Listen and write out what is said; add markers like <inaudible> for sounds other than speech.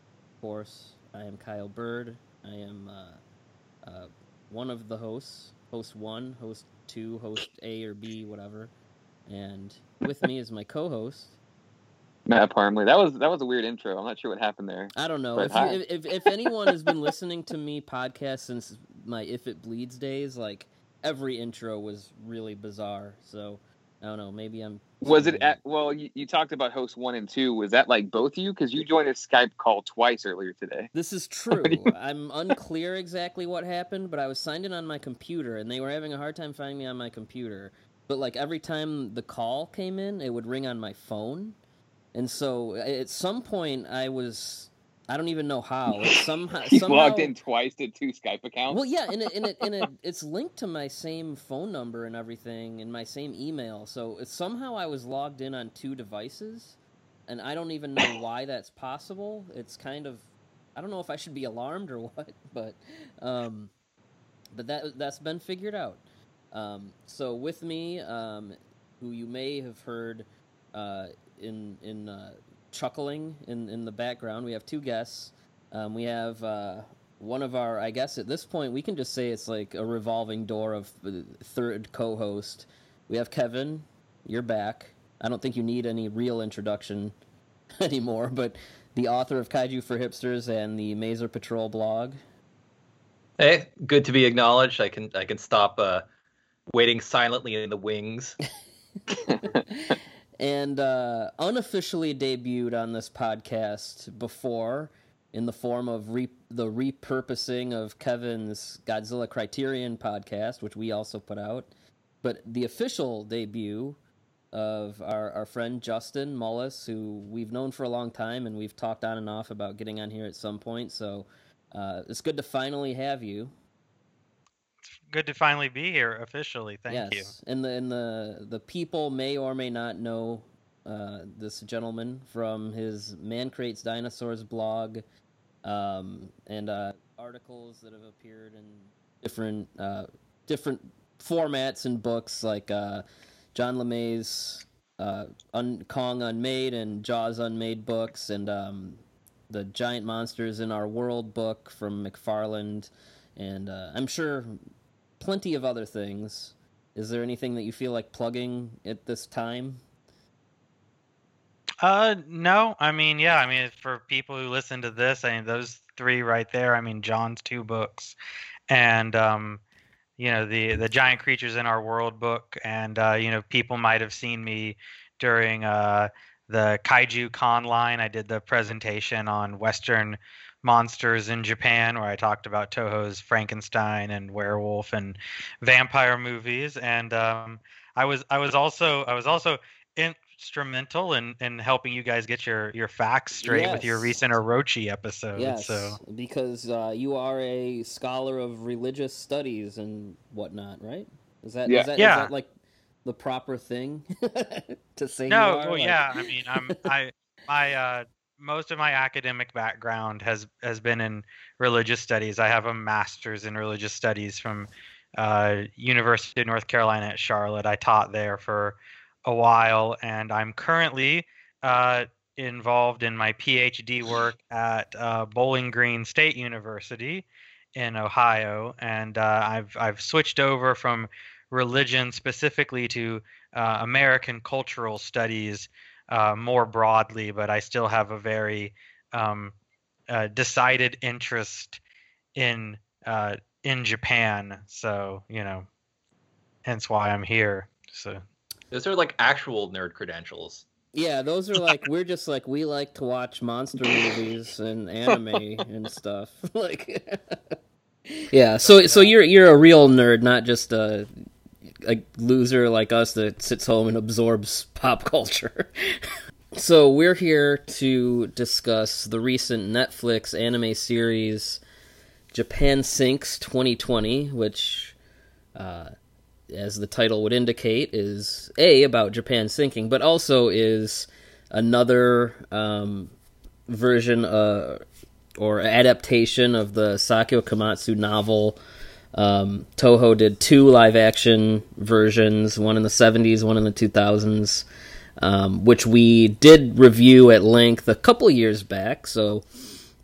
Of course, I am Kyle Byrd. I am uh, uh, one of the hosts, host one, host two, host A or B, whatever. And with me is my co-host. Matt Parmley. That was that was a weird intro. I'm not sure what happened there. I don't know if, you, if if anyone has been listening to me podcast since my If It Bleeds days, like every intro was really bizarre. So I don't know. Maybe I'm. Was it at well? You, you talked about host one and two. Was that like both of you? Because you joined a Skype call twice earlier today. This is <laughs> true. I'm unclear exactly what happened, but I was signed in on my computer, and they were having a hard time finding me on my computer. But like every time the call came in, it would ring on my phone, and so at some point I was. I don't even know how. <laughs> Somehow, You somehow logged in twice to two Skype accounts. Well, yeah, and it, and it, and it, it's linked to my same phone number and everything, and my same email. So it's, somehow I was logged in on two devices, and I don't even know why <coughs> that's possible. It's kind of, I don't know if I should be alarmed or <laughs> what, but, um, but that that's been figured out. Um, so with me, um, who you may have heard, uh, in in uh, chuckling in in the background, we have two guests. Um, we have uh, one of our, I guess at this point, we can just say it's like a revolving door of third co host. We have Kevin, you're back. I don't think you need any real introduction <laughs> anymore, but the author of Kaiju for Hipsters and the Maser Patrol blog. Hey, good to be acknowledged. I can I can stop uh, waiting silently in the wings. <laughs> <laughs> and uh, unofficially debuted on this podcast before in the form of re- the repurposing of Kevin's Godzilla Criterion podcast, which we also put out. But the official debut of our, our friend Justin Mullis, who we've known for a long time and we've talked on and off about getting on here at some point. So uh, it's good to finally have you. Good to finally be here officially. Thank you. yes. And the and the the people may or may not know uh, this gentleman from his Man Creates Dinosaurs blog, um, and uh, articles that have appeared in different uh, different formats and books like uh, John LeMay's uh, Un- Kong Unmade and Jaws Unmade books, and um, the Giant Monsters in Our World book from McFarland, and uh, I'm sure plenty of other things. Is there anything that you feel like plugging at this time? Uh, no, I mean, yeah, I mean, for people who listen to this, I mean, those three right there. I mean, John's two books, and um, you know, the the giant creatures in our world book, and uh, you know, people might have seen me during uh the Kaiju Con line. I did the presentation on Western monsters in Japan, where I talked about Toho's Frankenstein and werewolf and vampire movies, and um, I was I was also I was also instrumental in in helping you guys get your your facts straight with your recent Orochi episode. yes, So because uh, you are a scholar of religious studies and whatnot, right? Is that Yeah. is that, is Yeah. that like the proper thing <laughs> to say? no, you are? well, Like- yeah, I mean, I'm I my uh most of my academic background has has been in religious studies. I have a master's in religious studies from uh, University of North Carolina at Charlotte. I taught there for a while, and I'm currently uh, involved in my PhD work at uh, Bowling Green State University in Ohio, and uh, I've I've switched over from religion specifically to uh, American cultural studies uh, more broadly, but I still have a very um, uh, decided interest in uh, in Japan. So you know, hence why I'm here. So Those are like actual nerd credentials. Yeah, those are like we're just like we like to watch monster movies and anime and stuff. <laughs> like <laughs> Yeah, so so you're you're a real nerd, not just a a loser like us that sits home and absorbs <laughs> pop culture. <laughs> so we're here to discuss the recent Netflix anime series Japan Sinks 2020, which uh as the title would indicate, is a about Japan sinking, but also is another um, version uh, or adaptation of the Sakyo Komatsu novel. Um, Toho did two live action versions, one in the 70s, one in the 2000s. um, which we did review at length a couple years back. So